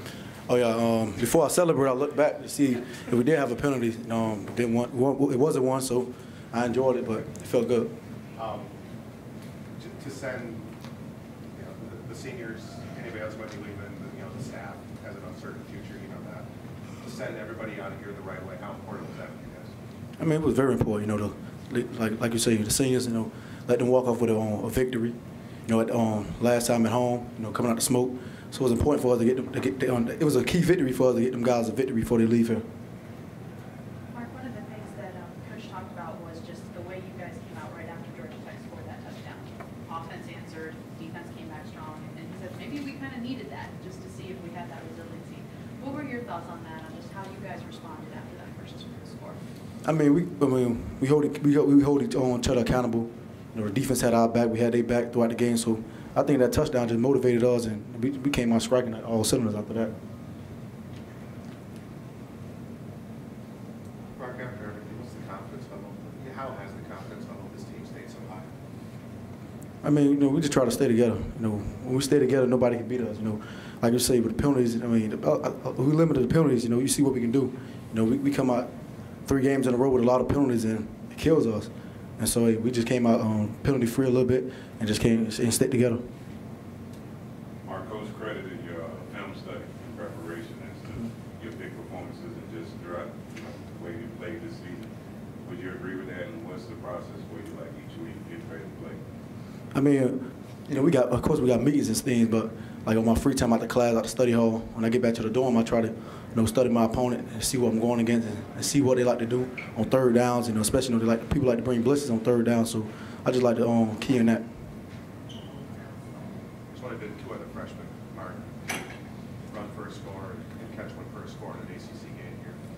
Oh yeah. Um, before I celebrate, I look back to see if we did have a penalty. Um, didn't want, wa- it wasn't one, so I enjoyed it, but it felt good. um, to- to send, you know, the- the seniors, anybody else might be leaving, the- you know, the staff has an uncertain future, you know, that, to send everybody out of here the right way, how important was that for you guys? I mean, it was very important. You know, the, like like you say, the seniors. You know, let them walk off with a, a victory. You know, at, um, last time at home, you know, coming out the smoke. So it was important for us to get them. To get them it was a key victory for us to get them guys a victory before they leave here. Mark, one of the things that um, Coach talked about was just the way you guys came out right after Georgia Tech scored that touchdown. Offense answered, defense came back strong, and he said maybe we kind of needed that just to see if we had that resiliency. What were your thoughts on that, on just how you guys responded after that first score? I mean, we I mean we hold it, we hold, we hold each other accountable. You know, the defense had our back, we had their back throughout the game. So I think that touchdown just motivated us, and we, we came out striking at all cylinders after that. Mark, after everything, what's the confidence level? How has the confidence level of this team stayed so high? I mean, you know, we just try to stay together. You know, when we stay together, nobody can beat us. You know, like you say, with the penalties, I mean, uh, uh, we limited the penalties. You know, you see what we can do. You know, we, we come out three games in a row with a lot of penalties, and it kills us. And so we just came out um, penalty free a little bit and just came and stayed together. Our coach credited your film study in preparation as to your big performances and just throughout, you know, the way you played this season. Would you agree with that, and what's the process for you, like, each week get ready to play? I mean, you know, we got, of course, we got meetings and things, but like on my free time out the class, out the study hall, when I get back to the dorm, I try to, you know, study my opponent and see what I'm going against and, and see what they like to do on third downs. You know, especially you know, they like people like to bring blitzes on third down, so I just like to um, key in that. There's only been two other freshmen, run for a score and catch one for a score in an ACC game here.